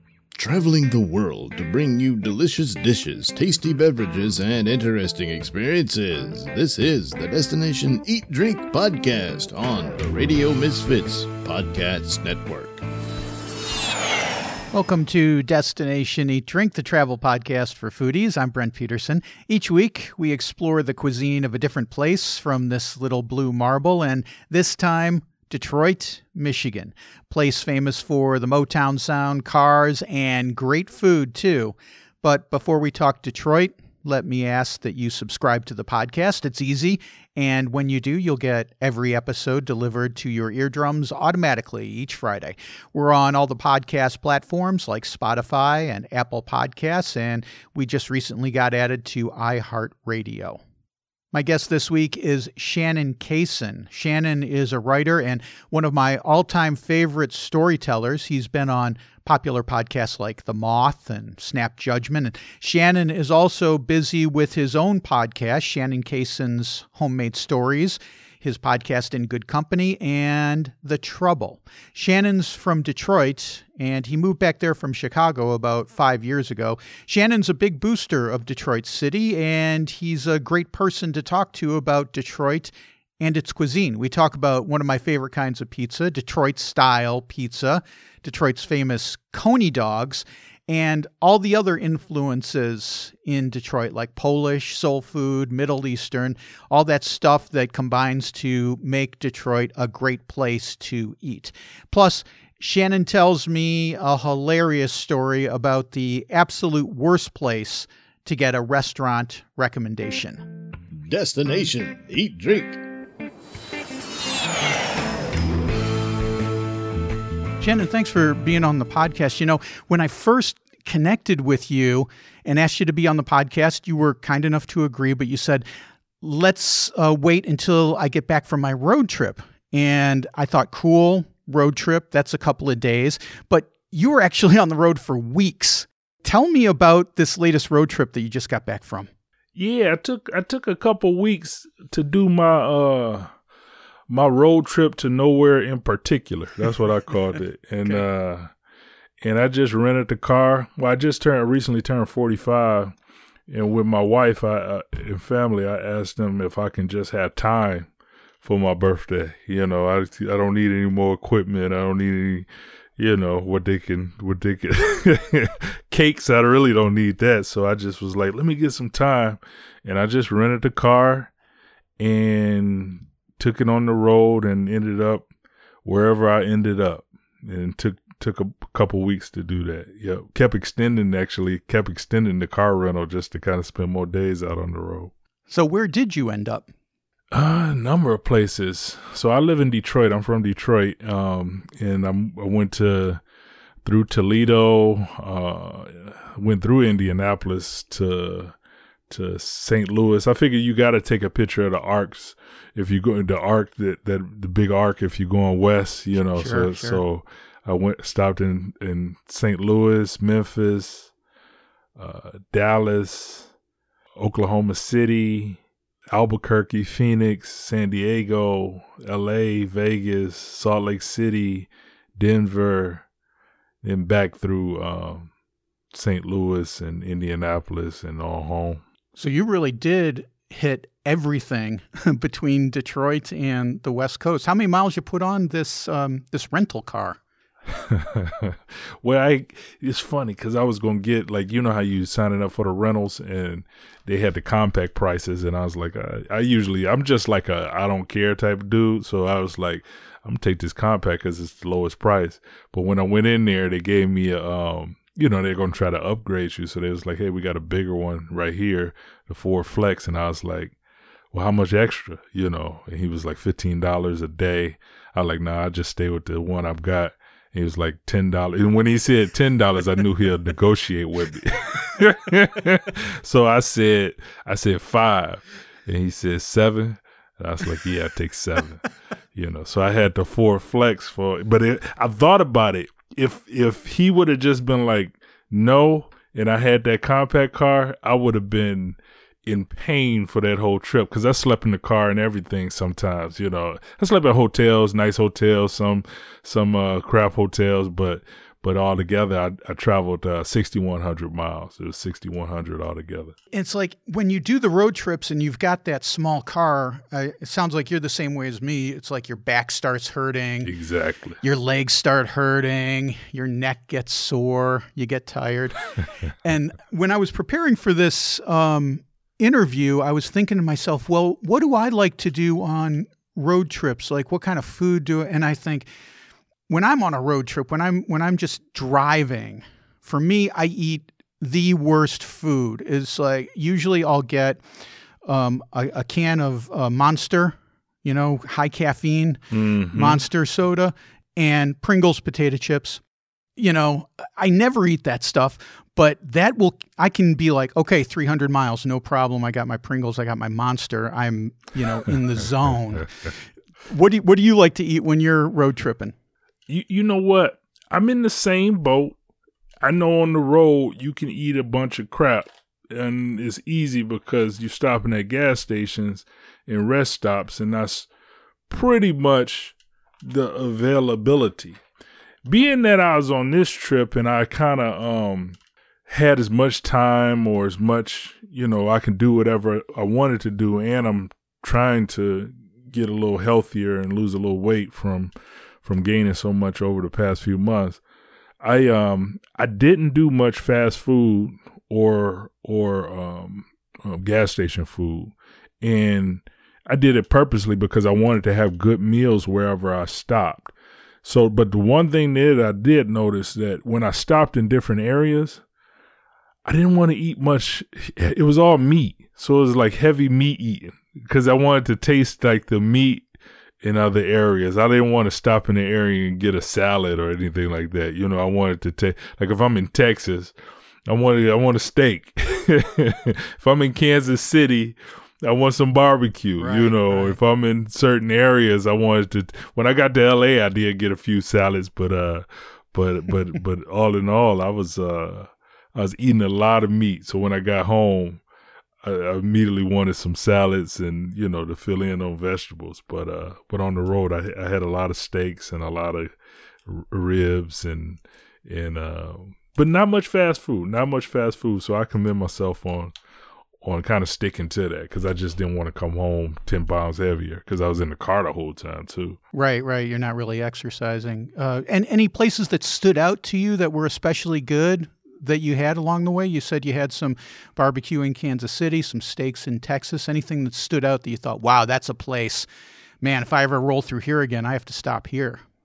Traveling the world to bring you delicious dishes, tasty beverages, and interesting experiences. This is the Destination Eat Drink Podcast on the Radio Misfits Podcast Network. Welcome to Destination Eat Drink, the travel podcast for foodies. I'm Brent Peterson. Each week, we explore the cuisine of a different place from this little blue marble, and this time, Detroit, Michigan. Place famous for the Motown sound, cars, and great food, too. But before we talk Detroit, let me ask that you subscribe to the podcast. It's easy. And when you do, you'll get every episode delivered to your eardrums automatically each Friday. We're on all the podcast platforms like Spotify and Apple Podcasts, and we just recently got added to iHeartRadio. My guest this week is Shannon Cason. Shannon is a writer and one of my all time favorite storytellers. He's been on popular podcasts like The Moth and Snap Judgment. And Shannon is also busy with his own podcast, Shannon Cason's Homemade Stories his podcast In Good Company, and The Trouble. Shannon's from Detroit, and he moved back there from Chicago about five years ago. Shannon's a big booster of Detroit City, and he's a great person to talk to about Detroit and its cuisine. We talk about one of my favorite kinds of pizza, Detroit style pizza, Detroit's famous Coney dogs, and all the other influences in Detroit, like Polish, soul food, Middle Eastern, all that stuff that combines to make Detroit a great place to eat. Plus, Shannon tells me a hilarious story about the absolute worst place to get a restaurant recommendation. Destination Eat Drink. Shannon, thanks for being on the podcast. You know, when I first connected with you and asked you to be on the podcast, you were kind enough to agree, but you said, let's uh, wait until I get back from my road trip. And I thought, cool, road trip, that's a couple of days. But you were actually on the road for weeks. Tell me about this latest road trip that you just got back from. Yeah, I took I took a couple weeks to do my uh my road trip to nowhere in particular. That's what I called it. And okay. uh and I just rented the car. Well, I just turned recently turned 45 and with my wife I, uh, and family I asked them if I can just have time for my birthday. You know, I I don't need any more equipment. I don't need any you know what they can what they can cakes i really don't need that so i just was like let me get some time and i just rented the car and took it on the road and ended up wherever I ended up, and took took a couple weeks to do that. Yep, kept extending actually, kept extending the car rental just to kind of spend more days out on the road. So where did you end up? Uh, a number of places. So I live in Detroit. I'm from Detroit, um, and I'm, I went to through Toledo, uh, went through Indianapolis to to St. Louis. I figure you got to take a picture of the arcs if you go the arc that that the big arc if you're going west, you know. Sure, so sure. so I went stopped in in St. Louis, Memphis, uh, Dallas, Oklahoma City, Albuquerque, Phoenix, San Diego, L.A., Vegas, Salt Lake City, Denver, then back through um, St. Louis and Indianapolis and all home. So you really did hit everything between Detroit and the West Coast. How many miles you put on this um, this rental car? well, I it's funny because I was gonna get like you know how you signing up for the rentals and they had the compact prices and I was like I, I usually I'm just like a I don't care type of dude so I was like I'm gonna take this compact because it's the lowest price. But when I went in there, they gave me a um you know, they're going to try to upgrade you. So they was like, hey, we got a bigger one right here, the Ford Flex. And I was like, well, how much extra, you know? And he was like $15 a day. I was like, nah, I just stay with the one I've got. He was like ten dollars, and when he said ten dollars, I knew he'll negotiate with me. so I said, I said five, and he said seven. And I was like, yeah, I take seven. you know, so I had the Ford Flex for, but it, I thought about it if if he would have just been like no and I had that compact car, I would have been in pain for that whole trip because I slept in the car and everything. Sometimes, you know, I slept at hotels, nice hotels, some some uh, crap hotels, but but altogether, I, I traveled uh, 6,100 miles. It was 6,100 altogether. It's like when you do the road trips and you've got that small car, uh, it sounds like you're the same way as me. It's like your back starts hurting. Exactly. Your legs start hurting. Your neck gets sore. You get tired. and when I was preparing for this um, interview, I was thinking to myself, well, what do I like to do on road trips? Like, what kind of food do? And I think, when I'm on a road trip, when I'm when I'm just driving, for me, I eat the worst food. It's like usually I'll get um, a, a, can of uh, Monster, you know, high caffeine mm-hmm. Monster soda, and Pringles potato chips. You know, I never eat that stuff, but that will I can be like, okay, 300 miles, no problem. I got my Pringles, I got my Monster. I'm, you know, in the zone. what do you, what do you like to eat when you're road tripping? You you know what? I'm in the same boat. I know on the road you can eat a bunch of crap and it's easy because you're stopping at gas stations and rest stops and that's pretty much the availability. Being that I was on this trip and I kind of um had as much time or as much, you know, I can do whatever I wanted to do and I'm trying to get a little healthier and lose a little weight from from gaining so much over the past few months. I um I didn't do much fast food or or um, um, gas station food, and I did it purposely because I wanted to have good meals wherever I stopped. So, but the one thing that I did notice that when I stopped in different areas, I didn't want to eat much. It was all meat, so it was like heavy meat eating because I wanted to taste like the meat in other areas. I didn't want to stop in the area and get a salad or anything like that. You know, I wanted to take like if I'm in Texas, I wanted I want a steak. if I'm in Kansas City, I want some barbecue. Right, you know, right. if I'm in certain areas, I wanted to. When I got to LA, I did get a few salads, but uh, but but but all in all, I was uh, I was eating a lot of meat. So when I got home, I, immediately wanted some salads and you know to fill in on vegetables. But uh, but on the road, I, I had a lot of steaks and a lot of r- ribs and and uh, but not much fast food, not much fast food. So I commend myself on on kind of sticking to that because I just didn't want to come home ten pounds heavier because I was in the car the whole time too. Right, right. You're not really exercising. Uh, and any places that stood out to you that were especially good that you had along the way? You said you had some barbecue in Kansas City, some steaks in Texas. Anything that stood out that you thought, wow, that's a place. Man, if I ever roll through here again, I have to stop here.